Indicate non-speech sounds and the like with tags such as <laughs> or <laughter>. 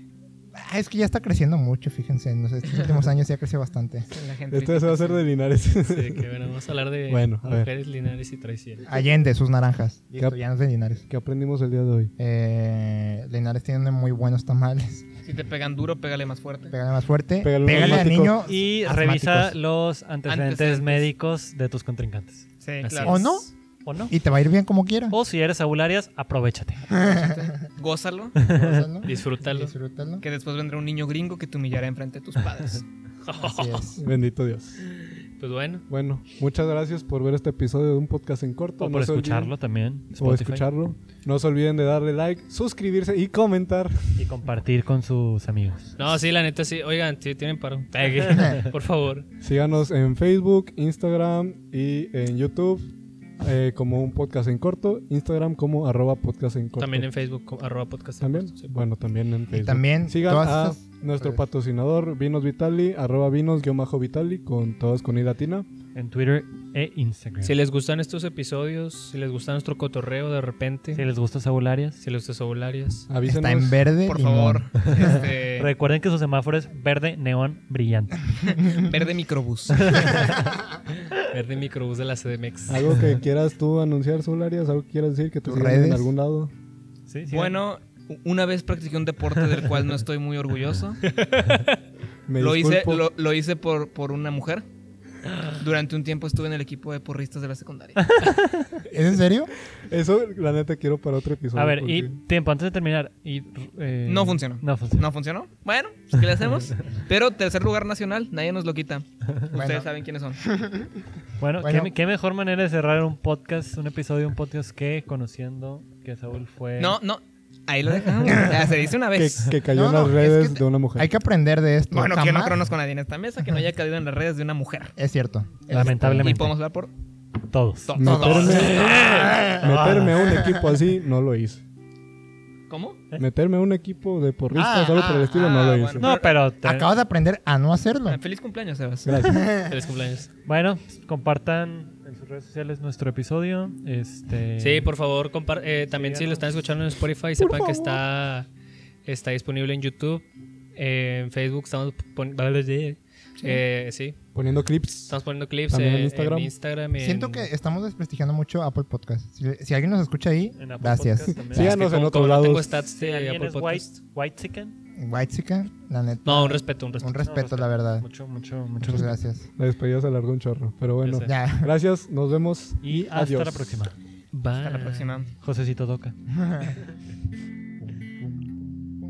ah, es que ya está creciendo mucho, fíjense. En los estos últimos años ya creció bastante. La gente Este se va a hacer de Linares. <laughs> Sí, que bueno, vamos a hablar de Bueno, a ver. mujeres, linares y traición. Allende, sus naranjas. ¿Qué- Listo, ya no es de Linares. ¿Qué aprendimos el día de hoy? Eh, Linares tiene muy buenos tamales. Si te pegan duro, pégale más fuerte. Pégale más fuerte. Pégale un Pégale al asmático. niño. Y asmáticos. revisa los antecedentes, Antecedentes. médicos de tus contrincantes. Sí, Así claro. ¿O no? ¿O no? Oh. Y te va a ir bien como quiera. O si eres Saúl Arias, aprovechate. <laughs> gózalo, Gózalo, Disfrútalo. Disfrútalo. que después vendrá un niño gringo que te humillará enfrente de <laughs> tus padres. Así <laughs> es. Bendito Dios. Pues bueno, Bueno, muchas gracias por ver este episodio de un podcast en corto. O No por se olviden- escucharlo también. o Spotify. escucharlo. No se olviden de darle like, suscribirse y comentar. Y compartir con sus amigos. no, sí, la neta sí. Oigan, sí, tienen <laughs> paro. Por favor. Síganos en Facebook, Instagram y en YouTube eh, como un podcast en corto. Instagram como arroba podcast en corto. También en Facebook, co- arroba podcast. ¿También? Sí. Bueno, también en Facebook. también Sigan todas a esas- nuestro pues- patrocinador Vinos Vitali, arroba vinos guión bajo Vitali, con todas con I latina. En Twitter e Instagram. Si Si, les gustan estos episodios, si les gusta nuestro cotorreo de repente, les gusta Saúl Arias. si les gusta Sobolarias, Avísenos. Está en verde. Por limón. favor, <laughs> este, Recuerden que su semáforo es verde, neón, brillante. <laughs> verde microbús. verde microbús de la CDMX. Algo que quieras tú anunciar, Solarias, algo que quieras decir que te ¿Tus sigan en redes? algún lado. Sí, sí. Bueno, u- una vez practiqué un deporte del cual no estoy muy orgulloso. <laughs> Me Lo hice, disculpo. lo, lo hice por, por una mujer. Durante un tiempo estuve en el equipo de porristas de la secundaria. <laughs> ¿Es en serio? Eso, la neta, quiero para otro episodio. A ver, y porque- tiempo, antes de terminar. Y, eh, No funcionó. No funcionó. No funcionó. Bueno, pues, ¿qué <laughs> le hacemos? Pero tercer lugar nacional, nadie nos lo quita. Ustedes Bueno. saben quiénes son. Bueno, Bueno. ¿qué, qué mejor manera de cerrar un podcast, un episodio de un podcast que conociendo que Saúl fue. No, no. Ahí lo dejamos. Ya, se dice una <laughs> que, vez. que cayó pues, No, en las no, es redes que te- de una mujer. Hay que aprender de esto. Bueno, que yo no Jamás- conozco a nadie en esta mesa que no haya caído en las redes de una mujer. Es cierto. Y Lamentablemente. podemos hablar por Todos. to- <laughs> todos. Meterme, meterme a un equipo así no lo hice. ¿Cómo? ¿Eh? Meterme a un equipo de porristas Ah, solo por el ah, estilo no ah, lo hice. bueno. No, pero. te- Acabas de aprender a no hacerlo. Ah, Feliz cumpleaños, Sebas. Gracias. Feliz cumpleaños. Bueno, compartan en sus redes sociales nuestro episodio. Este, Sí, por favor, compar- eh, también si lo están escuchando en Spotify, sepan que está, está disponible en YouTube, eh, en Facebook, estamos, pon- eh, sí, Poniendo clips. estamos poniendo clips También eh, en en Instagram. Instagram. en- Siento que estamos desprestigiando mucho Apple Podcast. Si, si alguien nos escucha ahí, en Apple gracias. Podcast también. Es que Síganos en como- otros como No lados. tengo este stats Si de alguien Apple es white, Podcast. white chicken, White Chicken, la neta. No, un respeto, Pues un respeto. un respeto, la verdad. mucho, mucho, mucho. Muchas gracias. La despedida se alargó un chorro. Pero bueno. sé. Ya. Gracias, nos vemos. Y hasta Adiós. la próxima. Bye. Hasta la próxima. Josecito Toca. pues